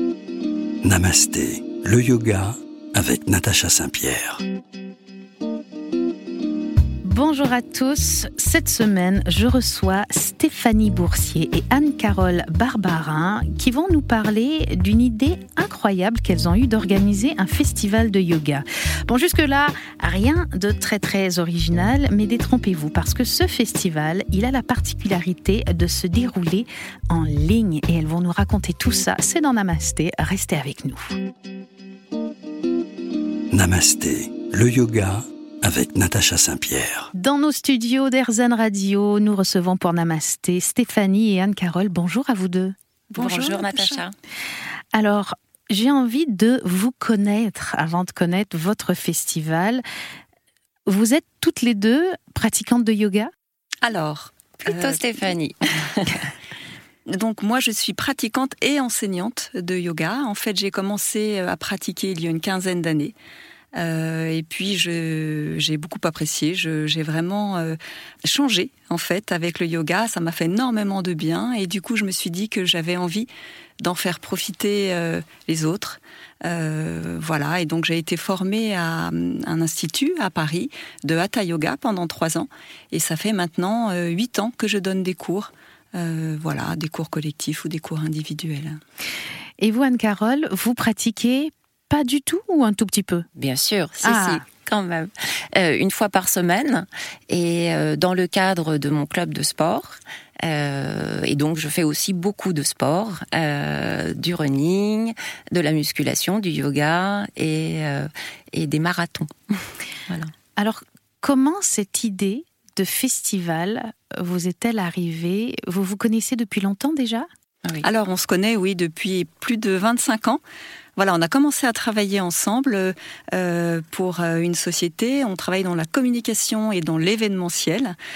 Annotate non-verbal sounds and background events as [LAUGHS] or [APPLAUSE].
Namasté, le yoga avec Natacha Saint-Pierre. Bonjour à tous. Cette semaine, je reçois Stéphanie Boursier et Anne-Carole Barbarin qui vont nous parler d'une idée incroyable qu'elles ont eue d'organiser un festival de yoga. Bon, jusque-là, rien de très très original, mais détrompez-vous parce que ce festival, il a la particularité de se dérouler en ligne et elles vont nous raconter tout ça. C'est dans Namasté. Restez avec nous. Namasté, le yoga avec Natacha Saint-Pierre. Dans nos studios d'Airzen Radio, nous recevons pour Namasté Stéphanie et Anne-Carole. Bonjour à vous deux. Bonjour, Natacha. Alors, j'ai envie de vous connaître avant de connaître votre festival. Vous êtes toutes les deux pratiquantes de yoga? Alors, plutôt Euh, Stéphanie. [LAUGHS] Donc moi, je suis pratiquante et enseignante de yoga. En fait, j'ai commencé à pratiquer il y a une quinzaine d'années. Euh, et puis j'ai beaucoup apprécié. J'ai vraiment euh, changé en fait avec le yoga. Ça m'a fait énormément de bien. Et du coup, je me suis dit que j'avais envie d'en faire profiter euh, les autres. Voilà. Et donc j'ai été formée à un institut à Paris de Hatha Yoga pendant trois ans. Et ça fait maintenant huit ans que je donne des cours. Voilà, des cours collectifs ou des cours individuels. Et vous, Anne-Carole, vous pratiquez pas du tout ou un tout petit peu? Bien sûr, si, Ah. si, quand même. Euh, une fois par semaine, et euh, dans le cadre de mon club de sport. Euh, et donc, je fais aussi beaucoup de sport, du running, de la musculation, du yoga et, et des marathons. [LAUGHS] voilà. Alors, comment cette idée de festival vous est-elle arrivée? Vous vous connaissez depuis longtemps déjà? Alors, on se connaît, oui, depuis plus de 25 ans. Voilà, on a commencé à travailler ensemble euh, pour euh, une société. On travaille dans la communication et dans l'événementiel.